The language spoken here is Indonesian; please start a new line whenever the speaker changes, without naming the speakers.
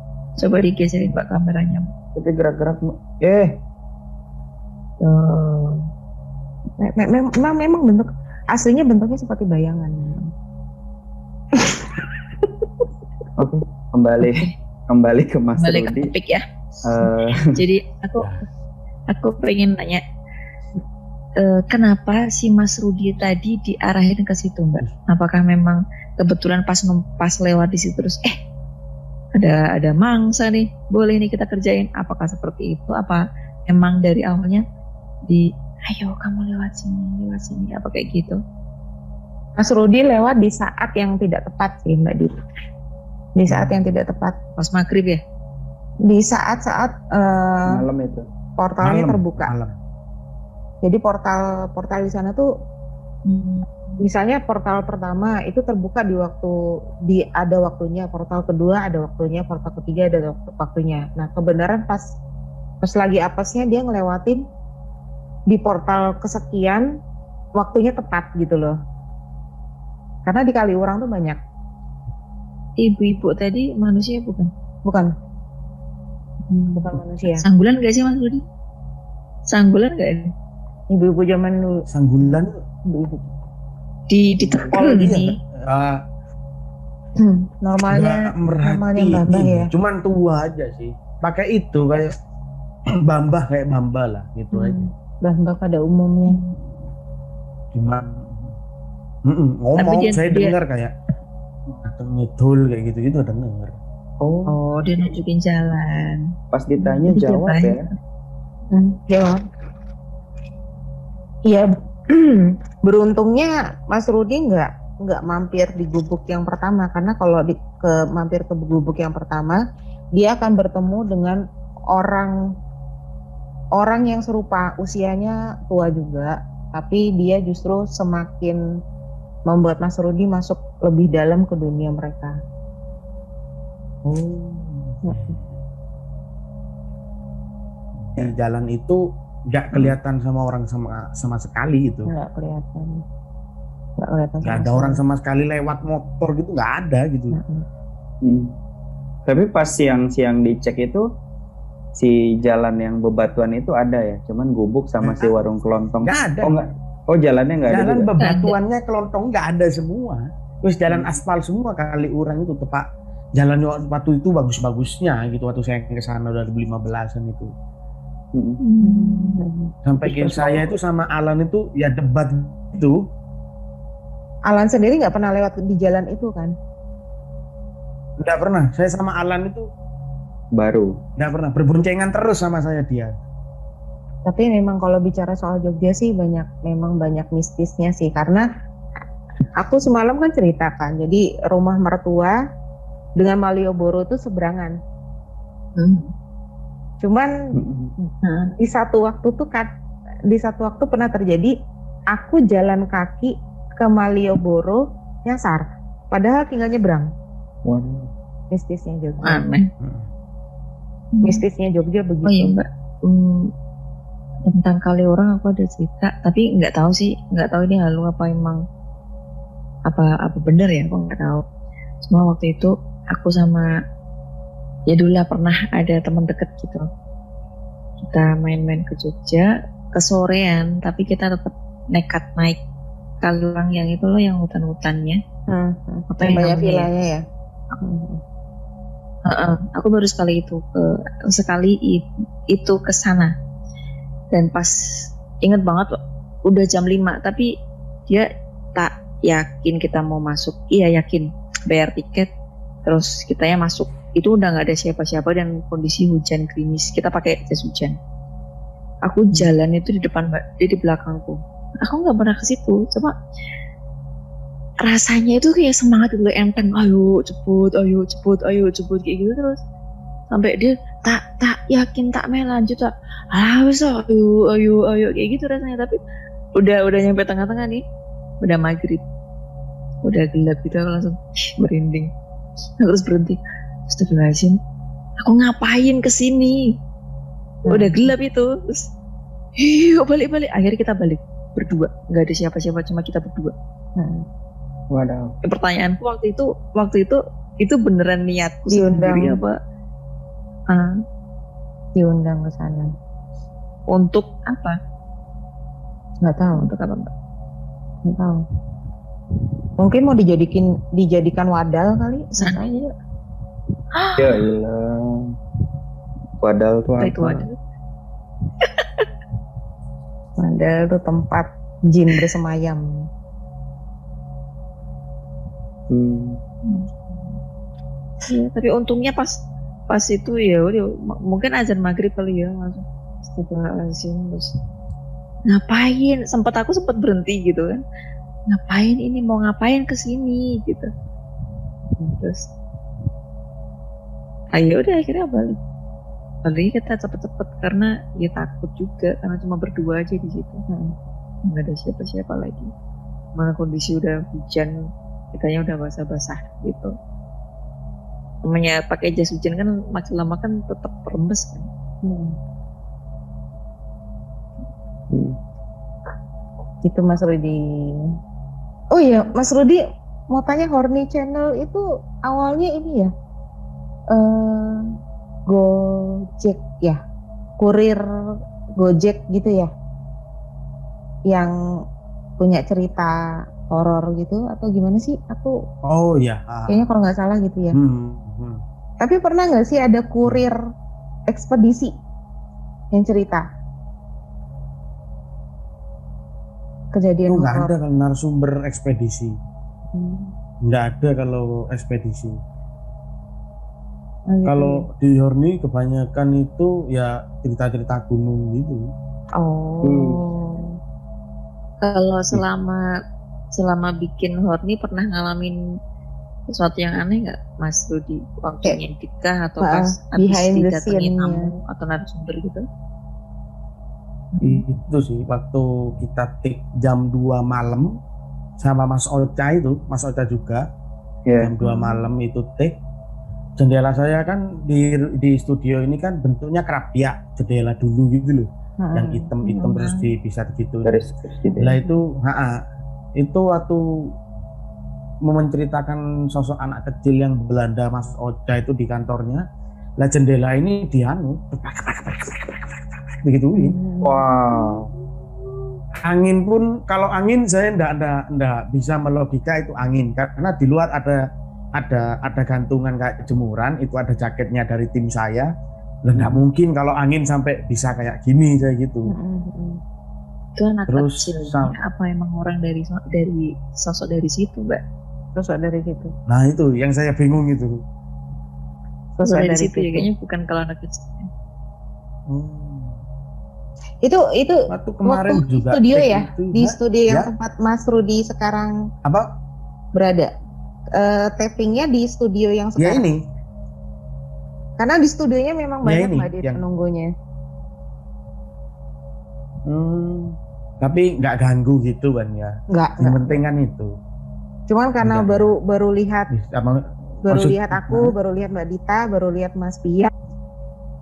Coba digeserin pak kameranya.
Tapi gerak-gerak. Eh,
Tuh.
Mem- memang memang bentuk aslinya bentuknya seperti bayangan.
oke. Kembali kembali ke Mas
Balik ke
Rudi.
topik ya.
Eh,
Jadi aku aku pengen nanya eh, kenapa si Mas Rudi tadi diarahin ke situ Mbak? Apakah memang kebetulan pas pas lewat di situ terus eh ada ada mangsa nih boleh nih kita kerjain? Apakah seperti itu? Apa emang dari awalnya di ayo kamu lewat sini lewat sini apa kayak gitu?
Mas Rudi lewat di saat yang tidak tepat sih Mbak Dita. Di saat yang tidak tepat.
Pas maghrib ya?
Di saat-saat eh,
malam itu.
portalnya
Malam,
terbuka.
malam
Jadi portal portal di sana tuh
Hmm.
Misalnya portal pertama itu terbuka di waktu di ada waktunya, portal kedua ada waktunya, portal ketiga ada waktu- waktunya. Nah, kebenaran pas pas lagi apesnya dia ngelewatin di portal kesekian waktunya tepat gitu loh. Karena di Kaliurang tuh banyak,
Ibu-ibu tadi manusia bukan?
bukan bukan manusia.
Sanggulan gak sih Mas Rudi? Sanggulan gak ini?
Ibu-ibu zaman dulu,
sanggulan
ibu-ibu.
Di di tepol
Iya,
gini.
ah,
Hmm, normalnya normalnya mbah-mbah ya.
cuman tua aja sih pakai itu kayak bambah kayak bamba lah gitu aja
Hmm, mbah-mbah pada umumnya.
cuman mm-mm, ngomong
Tapi dia-
saya
dia-
dengar kayak atau ngedul kayak gitu gitu dengar
Oh,
Oh, dia nunjukin jalan.
pas ditanya jawab ya.
Hmm, jawab. Iya, beruntungnya Mas Rudi nggak nggak mampir di gubuk yang pertama. Karena kalau di, ke mampir ke gubuk yang pertama dia akan bertemu dengan orang orang yang serupa. Usianya tua juga tapi dia justru semakin membuat Mas Rudi masuk lebih dalam ke dunia mereka.
oh. Di jalan itu nggak kelihatan sama orang sama sama sekali gitu
nggak kelihatan nggak kelihatan
nggak ada
sekali.
orang sama sekali lewat motor gitu nggak ada gitu
Mm-mm.
Hmm. Tapi pas siang-siang dicek itu si jalan yang bebatuan itu ada ya, cuman gubuk sama si warung kelontong.
nggak ada
Oh enggak. Oh jalannya enggak ada.
jalan bebatuannya kelontong nggak ada semua terus jalan
Hmm.
aspal semua kali orang itu tepak jalan waktu itu bagus-bagusnya gitu waktu saya ke sana udah 2015an itu
Hmm.
Sampai
Terus
ke saya itu sama Alan itu ya debat itu
Alan sendiri nggak pernah lewat di jalan itu kan?
Nggak pernah. Saya sama Alan itu
Baru.
nggak pernah. Berboncengan terus sama saya dia.
Tapi memang kalau bicara soal Jogja sih banyak memang banyak mistisnya sih. Karena aku semalam kan ceritakan jadi rumah mertua dengan Malioboro itu seberangan.
Hmm.
Cuman
Hmm.
Nah,
di satu waktu tuh kan di satu waktu pernah terjadi aku jalan kaki ke Malioboro nyasar padahal tinggal nyebrang
Waduh.
mistisnya Jogja
aneh.
mistisnya Jogja begitu
Oh iya mbak, Hmm, tentang kali orang aku ada cerita, tapi nggak tahu sih, nggak tahu ini halu apa emang apa apa bener ya, aku nggak tahu. Cuma waktu itu aku sama ya dulu lah pernah ada teman deket gitu. Kita main-main ke Jogja, ke sorean, tapi kita tetap nekat naik kali orang yang itu loh yang hutan-hutannya.
Hmm, hmm.
Apa
yang banyak
ya?
vilanya ya Hmm.
Heeh, aku baru sekali itu ke sekali itu ke sana dan pas inget banget udah jam 5 tapi dia tak yakin kita mau masuk iya yakin bayar tiket terus kitanya masuk. Itu udah nggak ada siapa-siapa dan kondisi hujan gerimis. Kita pakai jas hujan. Aku jalan itu di depan mbak dia di belakangku. Aku nggak pernah ke situ. Cuma rasanya itu kayak semangat gitu enteng. Ayo cepet ayo cepet ayo cepet kayak gitu terus. Sampai dia tak tak yakin tak mau lanjut tak. Ah wes, ayo ayo ayo kayak gitu rasanya. Tapi udah udah nyampe tengah-tengah nih udah maghrib. Udah gelap gitu aku langsung merinding terus berhenti. Astagfirullahaladzim. Aku ngapain ke sini? Udah gelap itu. Terus Iya balik-balik akhirnya kita balik berdua. Nggak ada siapa-siapa cuma kita berdua.
Hmm.
Waduh.
Ya, pertanyaanku waktu itu waktu itu itu beneran niatku
Diundang.
sendiri apa? Ah,
diundang ke sana.
Untuk apa?
Nggak tahu.
Untuk apa mbak?
Nggak tahu mungkin mau dijadikan dijadikan wadal kali
Sana
aja.
Ya ilah. Wadal tuh
apa itu ada
wadal. Itu tempat jin bersemayam.
Hmm.
Iya, tapi untungnya pas pas itu ya udah mungkin azan maghrib kali ya langsung Astagfirullahaladzim terus ngapain? Sempat aku sempat berhenti gitu kan ngapain ini mau ngapain ke sini gitu terus ayo udah akhirnya balik balik kita cepet-cepet karena ya takut juga karena cuma berdua aja di situ
Hmm.
nggak ada siapa-siapa lagi mana kondisi udah hujan kitanya udah basah-basah gitu namanya pakai jas hujan kan makin lama kan tetap rembes kan
Hmm.
Hmm.
Itu Mas Rudi. Oh iya, Mas Rudi mau tanya Horny Channel itu awalnya ini ya, eh Gojek ya, kurir Gojek gitu ya, yang punya cerita horor gitu atau gimana sih? Aku
oh iya
kayaknya kalau nggak salah gitu ya.
Hmm, hmm.
Tapi pernah nggak sih ada kurir ekspedisi yang cerita kejadian
itu nggak ada kalau narasumber ekspedisi.
Hmm.
nggak ada kalau ekspedisi.
Oh, gitu
kalau di Horni kebanyakan itu ya cerita-cerita gunung gitu.
Oh.
Hmm.
kalau selama selama bikin horny pernah ngalamin sesuatu yang aneh nggak Mas Rudi? Waktu kah atau
ah,
pas
the
didatengin tamu atau narasumber gitu
itu sih waktu kita take jam 2 malam sama Mas Ocha itu Mas Ocha juga
Ya.
jam 2 malam itu take jendela saya kan di di studio ini kan bentuknya kerapiak jendela dulu gitu loh
Mm-mm.
yang hitam-hitam
Mm.
terus di bisa gitu.
gitu.
Lah itu, ha itu waktu menceritakan sosok anak kecil yang Belanda Mas Oja itu di kantornya. Lah jendela ini dianu begituin.
Hmm.
wow
Angin pun kalau angin saya ndak ndak ndak bisa melogika itu angin karena di luar ada ada ada gantungan kayak jemuran itu ada jaketnya dari tim saya. Lah nggak mungkin kalau angin sampai bisa kayak gini saya gitu.
Mm-mm.
Itu anak
Terus
kecil.
sam-
Apa emang orang dari dari sosok dari situ, Mbak?
Sosok dari situ.
Nah itu yang saya bingung itu.
Sosok
Sosok dari
dari
situ ya
situ.
kayaknya bukan kalau anak kecil.
Itu itu
Waktu kemarin
waktu
juga
studio ya
itu,
di studio yang
Ya.
tempat Mas Rudi sekarang
apa?
berada. Eh tappingnya di studio yang
Ya
sekarang.
ini
Karena di studionya memang
Ya
banyak
ini,
mbak
yang-
penunggunya.
Hmm, tapi nggak ganggu gitu kan ya.
Enggak,
Yang penting kan itu.
Cuman karena
Enggak,
baru baru lihat baru
Maksud-
lihat aku,
Hah?
baru lihat Mbak Dita, baru lihat Mas Pia.